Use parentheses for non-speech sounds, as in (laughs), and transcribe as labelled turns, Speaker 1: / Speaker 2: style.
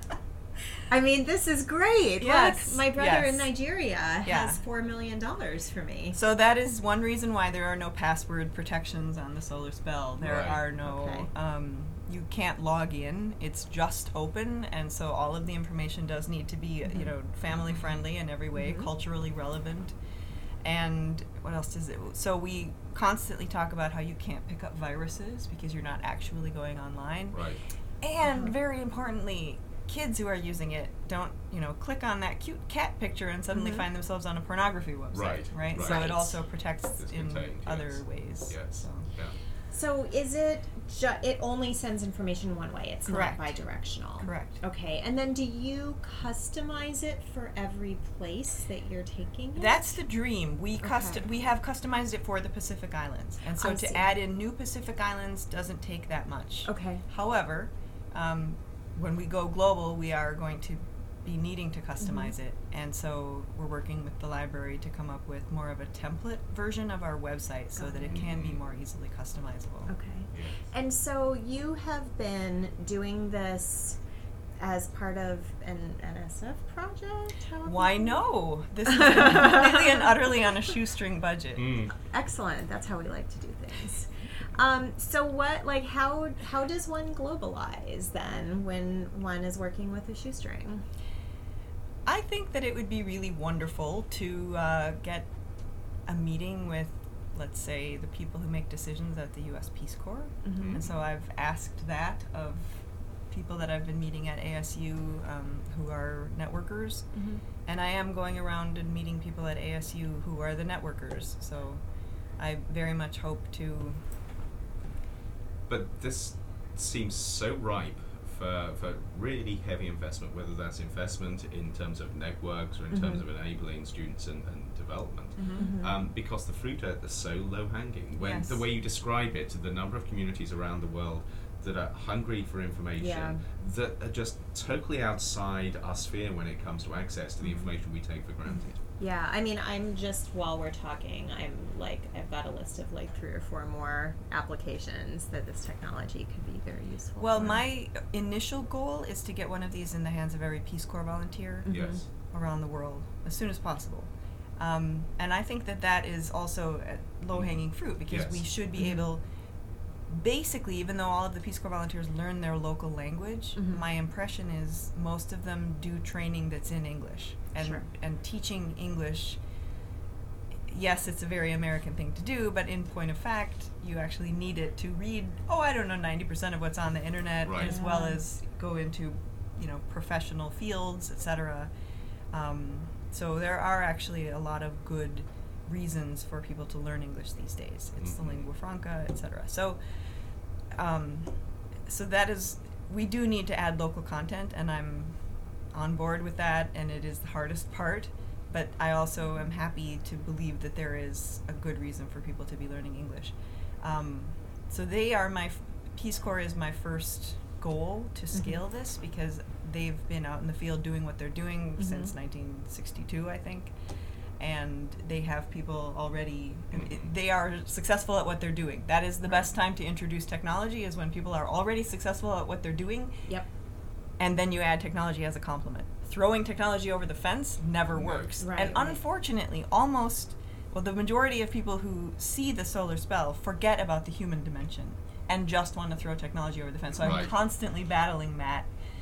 Speaker 1: I mean, this is great.
Speaker 2: Yes,
Speaker 1: Look, my brother in
Speaker 2: yes.
Speaker 1: Nigeria
Speaker 2: Yeah.
Speaker 1: has four million dollars for me.
Speaker 2: So that is one reason why there are no password protections on the solar spell. There
Speaker 3: Right.
Speaker 2: are no
Speaker 1: Okay.
Speaker 2: um, you can't log in. It's just open, and so all of the information does need to be you know family friendly in every way, culturally relevant. And what else does it? So we constantly talk about how you can't pick up viruses because you're not actually going online.
Speaker 3: Right.
Speaker 2: And very importantly, kids who are using it don't, you know, click on that cute cat picture and suddenly
Speaker 1: Mm-hmm.
Speaker 2: find themselves on a pornography website,
Speaker 3: Right,
Speaker 2: right?
Speaker 3: right.
Speaker 2: So
Speaker 3: Right.
Speaker 2: it also protects
Speaker 3: It's
Speaker 2: in
Speaker 3: contained,
Speaker 2: other
Speaker 3: yes.
Speaker 2: ways.
Speaker 3: Yes.
Speaker 2: So.
Speaker 3: Yeah.
Speaker 1: So is it ju- it only sends information one way? It's
Speaker 2: Correct.
Speaker 1: not
Speaker 3: Um,
Speaker 1: bidirectional.
Speaker 2: Correct.
Speaker 1: Okay, and then do you customize it for every place that you're taking it?
Speaker 2: That's the dream. We custom
Speaker 1: Okay.
Speaker 2: we have customized it for the Pacific Islands, and so
Speaker 1: I
Speaker 2: to
Speaker 1: see.
Speaker 2: add in new Pacific Islands doesn't take that much.
Speaker 1: okay.
Speaker 2: However, um, when we go global, we are going to be needing
Speaker 1: Mm-hmm.
Speaker 2: to customize it, and so we're working with the library to come up with more of a template version of our website so
Speaker 1: Got
Speaker 2: that it
Speaker 3: it.
Speaker 2: can be more easily customizable.
Speaker 1: Okay.
Speaker 3: Yes.
Speaker 1: And so you have been doing this as part of an NSF project? How have
Speaker 2: Why
Speaker 1: you-
Speaker 2: no?
Speaker 1: (laughs)
Speaker 2: This is completely and utterly on a shoestring budget.
Speaker 3: Mm.
Speaker 1: Excellent. That's how we like to do things. (laughs) Um, so what like how how does one globalize then when one is working with a shoestring?
Speaker 2: I think that it would be really wonderful to uh, get a meeting with, let's say, the people who make decisions at the U.S. Peace Corps.
Speaker 1: Mhm.
Speaker 2: And so I've asked that of people that I've been meeting at ASU um, who are networkers.
Speaker 1: Mm-hmm.
Speaker 2: And I am going around and meeting people at ASU who are the networkers. So I very much hope to.
Speaker 3: But this seems so ripe for, for really heavy investment, whether that's investment in terms of networks or in terms
Speaker 2: Mm-hmm.
Speaker 3: of enabling students and, and development. Um, because the fruit are are so low hanging. When
Speaker 2: Yes.
Speaker 3: the way you describe it, the number of communities around the world that are hungry for information
Speaker 1: Yeah.
Speaker 3: that are just totally outside our sphere when it comes to access to the
Speaker 1: Mm-hmm.
Speaker 3: information we take for granted.
Speaker 1: Yeah, I mean, I'm just while we're talking, I'm like, I've got a list of like three or four more applications that this technology could be very useful.
Speaker 2: Well,
Speaker 1: for.
Speaker 2: my initial goal is to get one of these in the hands of every Peace Corps volunteer.
Speaker 1: Mm-hmm.
Speaker 3: Yes.
Speaker 2: around the world as soon as possible. Um, and I think that that is also low hanging fruit because
Speaker 3: Yes.
Speaker 2: we should be
Speaker 1: Mm-hmm.
Speaker 2: able, basically, even though all of the Peace Corps volunteers learn their local language,
Speaker 1: Mhm.
Speaker 2: my impression is most of them do training that's in English. And,
Speaker 1: Sure.
Speaker 2: and teaching English, yes, it's a very American thing to do, but in point of fact, you actually need it to read, oh, I don't know, 90% of what's on the internet,
Speaker 3: Right.
Speaker 2: as well
Speaker 1: Yeah.
Speaker 2: as go into, you know, professional fields, etc. Um, so there are actually a lot of good reasons for people to learn English these days. It's
Speaker 3: Mhm.
Speaker 2: the lingua franca, etc. So, um, so that is we do need to add local content, and I'm on board with that. And it is the hardest part, but I also am happy to believe that there is a good reason for people to be learning English. Um, so they are my f- Peace Corps is my first goal to scale this because they've been out in the field doing what they're doing
Speaker 1: Mm-hmm.
Speaker 2: since 1962, I think, and they have people already.
Speaker 3: Mhm.
Speaker 2: They are successful at what they're doing. That is the best time to introduce technology is when people are already successful at what they're doing,
Speaker 1: Yep.
Speaker 2: and then you add technology as a complement. Throwing technology over the fence never
Speaker 3: No.
Speaker 2: works.
Speaker 1: Right,
Speaker 2: And
Speaker 1: right.
Speaker 2: unfortunately, almost, well, the majority of people who see the solar spell forget about the human dimension and just want to throw technology over the fence. So
Speaker 3: Right.
Speaker 2: I'm constantly battling that,